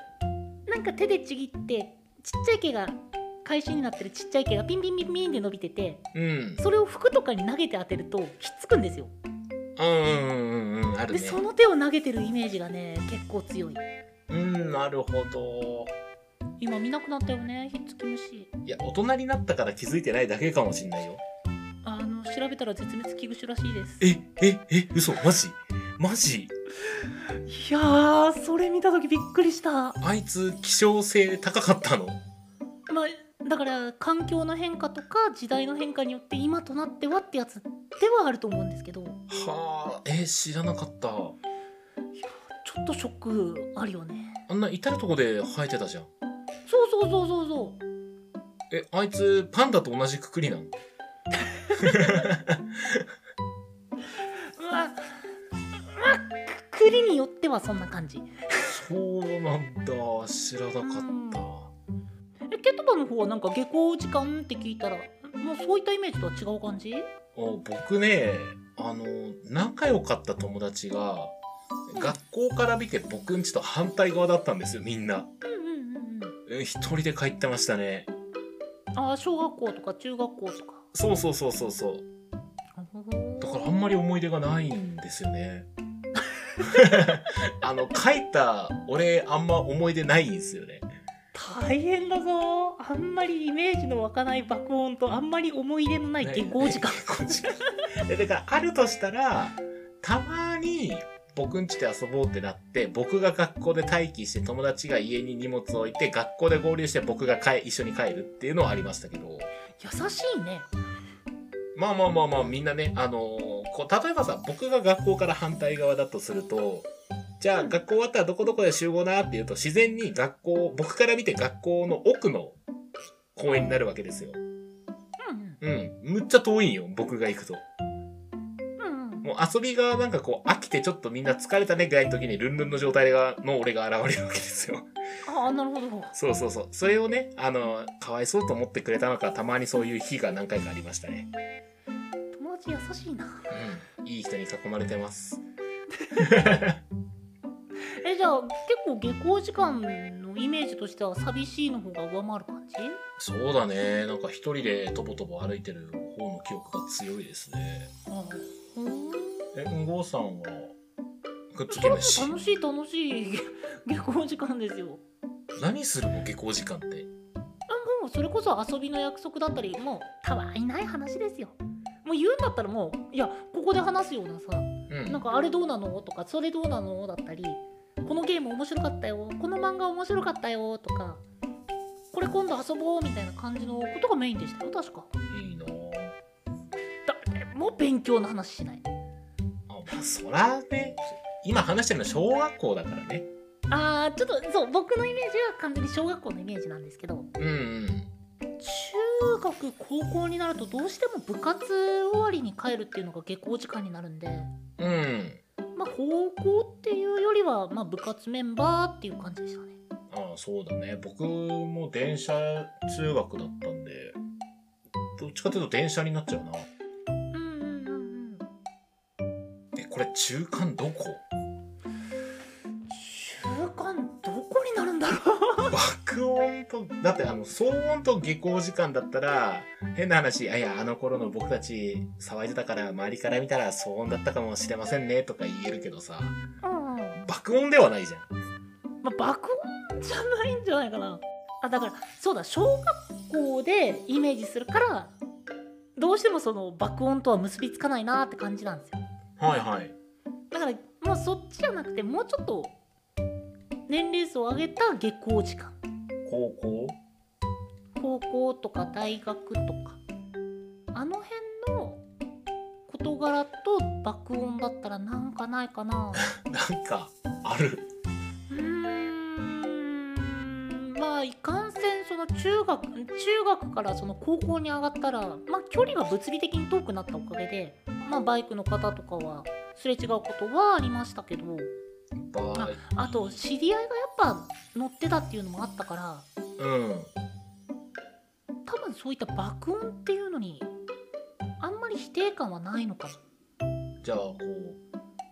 なんか手でちぎってちっちゃい毛が返しになってるちっちゃい毛がピンピンピンピンで伸びててうんそれを服とかに投げて当てるとひっつくんですようんうんうんうんうんあるでねその手を投げてるイメージがね結構強いうんなるほど今見なくなったよねひっつき虫いや大人になったから気づいてないだけかもしんないよあの調べたら絶滅危惧種らしいですえええ嘘マジマジいやーそれ見た時びっくりしたあいつ希少性高かったのまあ、だから環境の変化とか時代の変化によって今となってはってやつではあると思うんですけどはあえ知らなかっちたょっとショックあるよねあんな至るとこで生えてたじゃんそうそうそうそうそうえあいつパンダと同じくくりなのうわまあくくりによってはそんな感じそうなんだ知らなかったえケトバの方はなんか下校時間って聞いたらもうそういったイメージとは違う感じお僕ねあの仲良かった友達が学校から見て僕んちと反対側だったんですよみんなうんうんうんうんえ一人で帰ってましたねああ小学校とか中学校とかそうそうそうそうそうだからあんまり思い出がないんですよね あの書いた俺あんま思い出ないんですよね大変だぞあんまりイメージの湧かない爆音とあんまり思い入れのない下校時 間、下校時間えだからあるとしたらたまに僕ん家で遊ぼうってなって僕が学校で待機して友達が家に荷物置いて学校で合流して僕が帰一緒に帰るっていうのはありましたけど優しいねまあまあまあまあみんなねあのーこう例えばさ僕が学校から反対側だとするとじゃあうん学校終わったらどこどこで集合なっていうと自然に学校僕から見て学校の奥の公園になるわけですよ。うんうん。むっちゃ遠いんよ僕が行くと。うんうんもう遊びがなんかこう飽きてちょっとみんな疲れたねぐらいの時にルンルンの状態がの俺が現れるわけですよ。ああなるほどそうそうそう。それをねあのーかわいそうと思ってくれたのかたまにそういう日が何回かありましたね。友達優しいなうん。いい人に囲まれてます。えじゃあ結構下校時間のイメージとしては寂しいの方が上回る感じそうだね。なんか一人でとぼとぼ歩いてる方の記憶が強いですね。あほんえ、うんごうさんは、くっつそけれもないし。楽しい楽しい下下校時間ですよ何するの下校時間って。あもうそれこそ遊びの約束だったりもうたわいない話ですよもう言うんだったらもういやここで話すようなさうん。なんかあれどうなのとかそれどうなのだったりこのゲーム面白かったよこの漫画面白かったよとかこれ今度遊ぼうみたいな感じのことがメインでしたよ確かいいな誰も勉強の話しないあまあそらね今話してるのは小学校だからねあーちょっとそう僕のイメージは完全に小学校のイメージなんですけどうんうん中学高校になるとどうしても部活終わりに帰るっていうのが下校時間になるんでうんまあ高校っていうよりは、まあ、部活メンバーっていう感じでしたねああそうだね僕も電車通学だったんでどっちかというと電車になっちゃうなうんうんうんうんえこれ中間どこ中間どこになるんだろう爆音とだってあの騒音と下校時間だったら変な話あいやあの頃の僕たち騒いでたから周りから見たら騒音だったかもしれませんねとか言えるけどさうん、うん爆音ではないじゃんまあ、爆音じゃないんじゃないかなあだからそうだ小学校でイメージするからどうしてもその爆音とは結びつかないなって感じなんですよはいはいだからもうそっちじゃなくてもうちょっと年齢層を上げた下校時間高校 高校とか大学とかあの辺の事柄と爆音だったらなんかないかななんかあるうーんまあいかんせんその中学中学からその高校に上がったらまあ距離が物理的に遠くなったおかげでまあバイクの方とかはすれ違うことはありましたけどバイあと知り合いがやっぱ乗ってたっていうのもあったからうん多分そういった爆音っていうのにあんまり否定感はないのかもじゃあこう